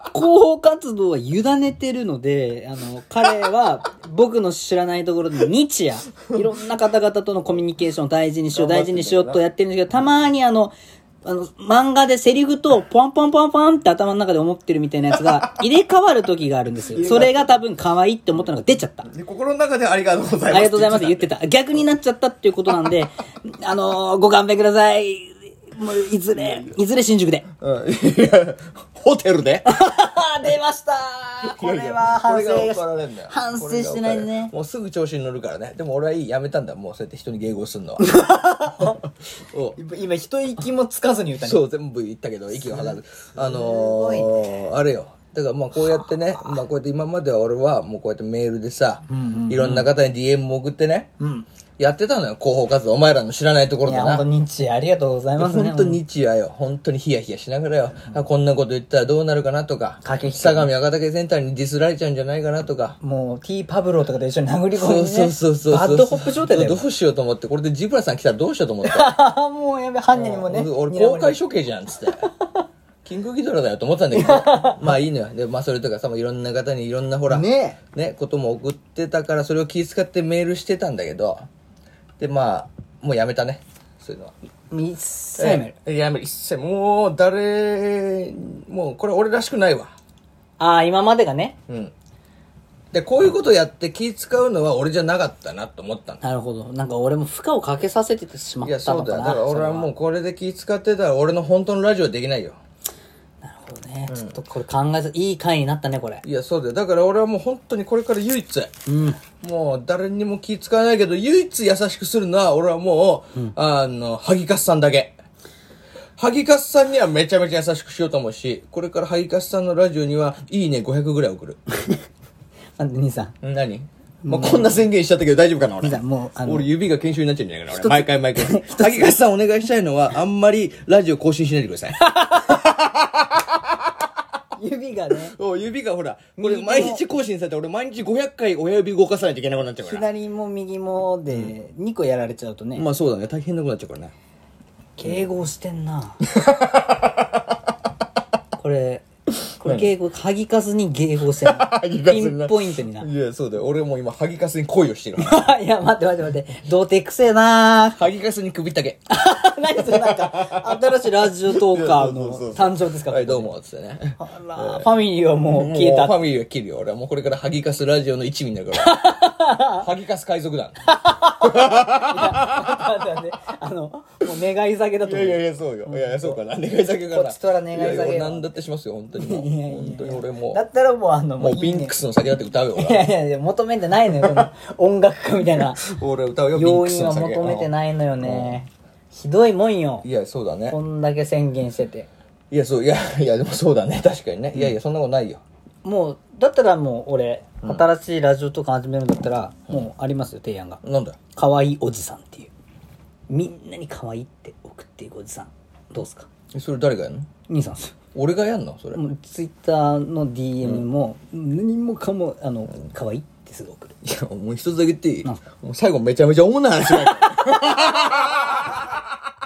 報活動は委ねてるので、あの、彼は僕の知らないところで日夜、いろんな方々とのコミュニケーションを大事にしよう、大事にしようとやってるんですけど、たまにあの、あの、漫画でセリフとポンポンポンポンって頭の中で思ってるみたいなやつ が入れ替わる時があるんですよ。それが多分可愛いって思ったのが出ちゃった。で心の中でありがとうございます。ありがとうございます。言ってた。逆になっちゃったっていうことなんで、あのご勘弁ください。もう、いずれ、いずれ新宿で。うん。いや、ホテルで 出ましたこれは反省これが怒られんだよ反省してないこれが怒られねるもうすぐ調子に乗るからねでも俺はいいやめたんだもうそうやって人に迎合す るのはお今一息もつかずに歌そう全部言ったけど息が離れるあのー、あれよだからまあこうやってねまあこうやって今までは俺はもうこうやってメールでさ、いろんな方に DM も送ってね、やってたのよ広報活動お前らの知らないとこいろでやな本当に日ありがとうございますね本当に日夜よ本当にヒヤヒヤしながらよ、あこんなこと言ったらどうなるかなとか駆け引き相模赤竹センターにディスられちゃうんじゃないかなとかもう T パブローとかと一緒に殴り込みそねうそうそうそうバッドホップ状態だよどうしようと思ってこれでジブラさん来たらどうしようと思ってあー もうやべ犯人にもね俺睨ま公れ開処刑じゃんっつってキングギドラだよと思ったんだ けどまあいいのよで、まあ、それとかさもういろんな方にいろんなほらねねことも送ってたからそれを気遣ってメールしてたんだけどでまあもうやめたねそういうのは一切やめるえやめる一切もう誰もうこれ俺らしくないわああ今までがねうんでこういうことやって気使うのは俺じゃなかったなと思ったのなるほどなんか俺も負荷をかけさせてしまいっやたそのうだかよなだから俺はもうこれで気使ってたら俺の本当のラジオできないよそれはなるほどね、ちょっとこれ考えず、いい回になったね、これ。いや、そうだよ。だから俺はもう本当にこれから唯一、うん。もう誰にも気使わないけど、唯一優しくするのは俺はもう、あの、ハギカスさんだけ。ハギカスさんにはめちゃめちゃ優しくしようと思うし、これからハギカスさんのラジオには、いいね500ぐらい送る。あ、兄さん。何まあ、こんな宣言しちゃったけど大丈夫かな俺いやもうあの俺指が研修になっちゃうんじゃないかな俺毎回毎 回。萩川さんお願いしたいのは、あんまりラジオ更新しないでくだ さい。 指がね、お指 がほら、これ毎日更新されて俺毎日500回親指動かさないといけなくなっちゃうから。左も右もで、2個やられちゃうとね、まあそうだね、大変なくなっちゃうからね。敬語してん なこれ、これ敬語、はぎかすに敬語してんな ピンポイントにな。いや、そうだよ。俺もう今、ハギカスに恋をしてる。 いや、待って待って待って。童貞くせえなハギカスに首ったけ。 何それなんか、新しいラジオトーカーいやの そうそうそう誕生ですかはい、どうも、つってね。あら、ファミリーはもう消えもうた。ファミリーは切るよ。俺はもうこれからハギカスラジオの一味になる から。ハギカス海賊団。 待って待ってあの、もう願い下げだとい思やう。いやいや、そうよ。いやいや、そうかな。願い下げかこら。っちとら願い下げよやや何だってしますよ、本当にもう。本当に俺もだったらもうあの、う、もいういピねンクスの酒だって歌うよ。いやいやいや、求めてないのよ、この音楽家みたいな。俺俺歌うよ、ピン要クス因のは酒。求めてないのよね。ひどいもんようん。いや、そうだねこ。んだけ宣言してて。いや、そう、いや、いや、でもそうだね。確かにね。いやいや、そんなことないよ。もう、だったらもう俺、新しいラジオとか始めるんだったら、もうありますよ、提案が。なんだよ可愛いおじさんっていう。みんなに可愛いって送っていくおじさん。どうすかえそれ誰がやんの兄さんっす。俺がやんのそれ。もうツイッターの DM も、何もかも、あの、可愛いってすぐ送る。いや、もう一つだけ言っていいもう最後めちゃめちゃ主な話だよ